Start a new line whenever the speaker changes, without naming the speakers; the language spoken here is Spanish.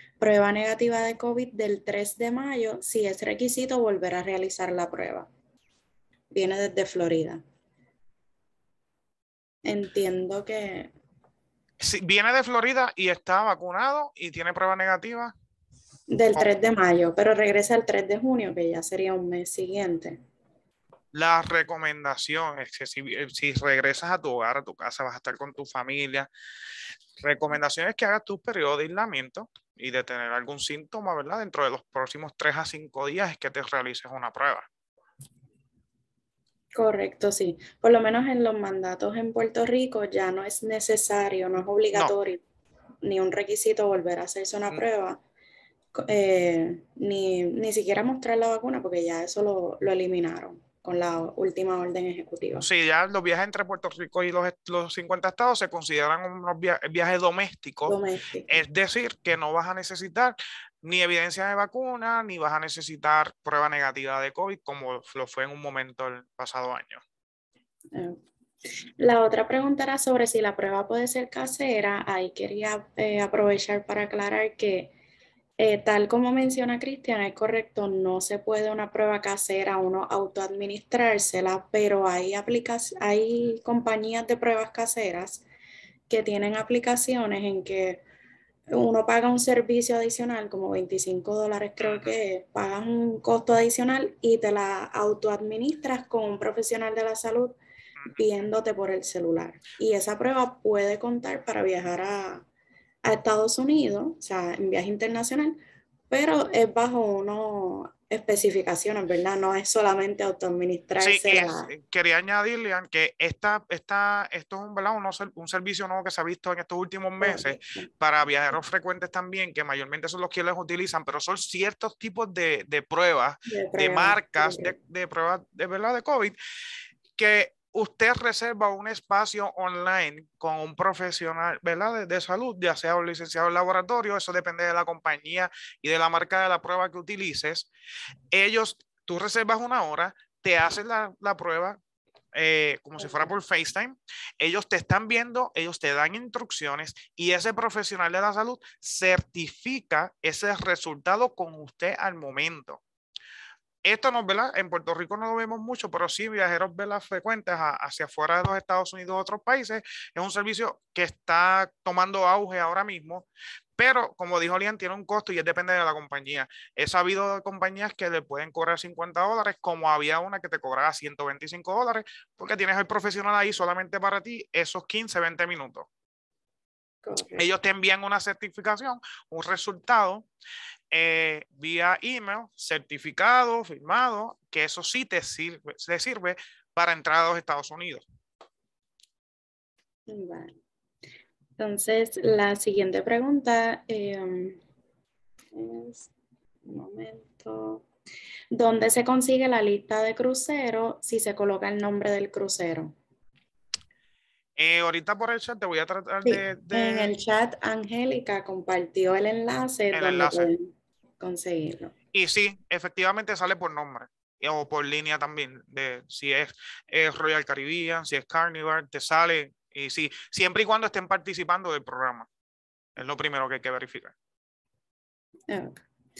prueba negativa de COVID del 3 de mayo, si es requisito volver a realizar la prueba viene desde Florida. Entiendo que...
Si viene de Florida y está vacunado y tiene prueba negativa.
Del 3 de mayo, pero regresa el 3 de junio, que ya sería un mes siguiente.
La recomendación es que si, si regresas a tu hogar, a tu casa, vas a estar con tu familia. Recomendación es que hagas tu periodo de aislamiento y de tener algún síntoma, ¿verdad? Dentro de los próximos 3 a 5 días es que te realices una prueba.
Correcto, sí. Por lo menos en los mandatos en Puerto Rico ya no es necesario, no es obligatorio, no. ni un requisito volver a hacerse una mm. prueba, eh, ni, ni, siquiera mostrar la vacuna, porque ya eso lo, lo, eliminaron con la última orden ejecutiva.
Sí, ya los viajes entre Puerto Rico y los, los 50 estados se consideran unos viajes, viajes domésticos. Doméstico. Es decir, que no vas a necesitar ni evidencia de vacuna, ni vas a necesitar prueba negativa de COVID, como lo fue en un momento el pasado año.
Ah. La otra pregunta era sobre si la prueba puede ser casera. Ahí quería eh, aprovechar para aclarar que, eh, tal como menciona Cristian, es correcto, no se puede una prueba casera uno autoadministrársela, pero hay, hay compañías de pruebas caseras que tienen aplicaciones en que uno paga un servicio adicional, como 25 dólares creo que pagas un costo adicional y te la autoadministras con un profesional de la salud viéndote por el celular. Y esa prueba puede contar para viajar a, a Estados Unidos, o sea, en viaje internacional, pero es bajo unas especificaciones, ¿verdad? No es solamente autoadministrarse.
Sí, es-
la-
quería añadir, Lian, que esta, esta, esto es un, ¿verdad? Ser- un servicio nuevo que se ha visto en estos últimos meses para viajeros frecuentes también, que mayormente son los que los utilizan, pero son ciertos tipos de, de pruebas, de
pruebas,
marcas, de, de pruebas de verdad de COVID, que usted reserva un espacio online con un profesional ¿verdad? De, salud, ya sea un licenciado en laboratorio, eso depende de la compañía y de la marca de la prueba que utilices. Ellos, tú reservas una hora, te hacen la, la prueba eh, como si fuera por FaceTime, ellos te están viendo, ellos te dan instrucciones y ese profesional de la salud certifica ese resultado con usted al momento. Esto no, ¿verdad? En Puerto Rico no lo vemos mucho, pero sí viajeros ¿verdad? frecuentes a- hacia afuera de los Estados Unidos o otros países. Es un servicio que está tomando auge ahora mismo, pero como dijo Lian, tiene un costo y es depende de la compañía. He sabido de compañías que le pueden cobrar 50 dólares, como había una que te cobraba 125 dólares, porque tienes el profesional ahí solamente para ti esos 15, 20 minutos. Ellos te envían una certificación, un resultado eh, vía email, certificado, firmado, que eso sí te sirve, te sirve para entrar a los Estados Unidos.
Vale. Entonces, la siguiente pregunta eh, es, un momento, ¿dónde se consigue la lista de crucero si se coloca el nombre del crucero?
Eh, ahorita por el chat te voy a tratar
Sí,
de, de-
En el chat, Angélica compartió el enlace
El
donde
enlace.
pueden conseguirlo.
Y sí, efectivamente sale por nombre y- o por línea también. De, si es, es Royal Caribbean, si es Carnival, te sale. Y sí, siempre y cuando estén participando del programa. Es lo primero que hay que verificar.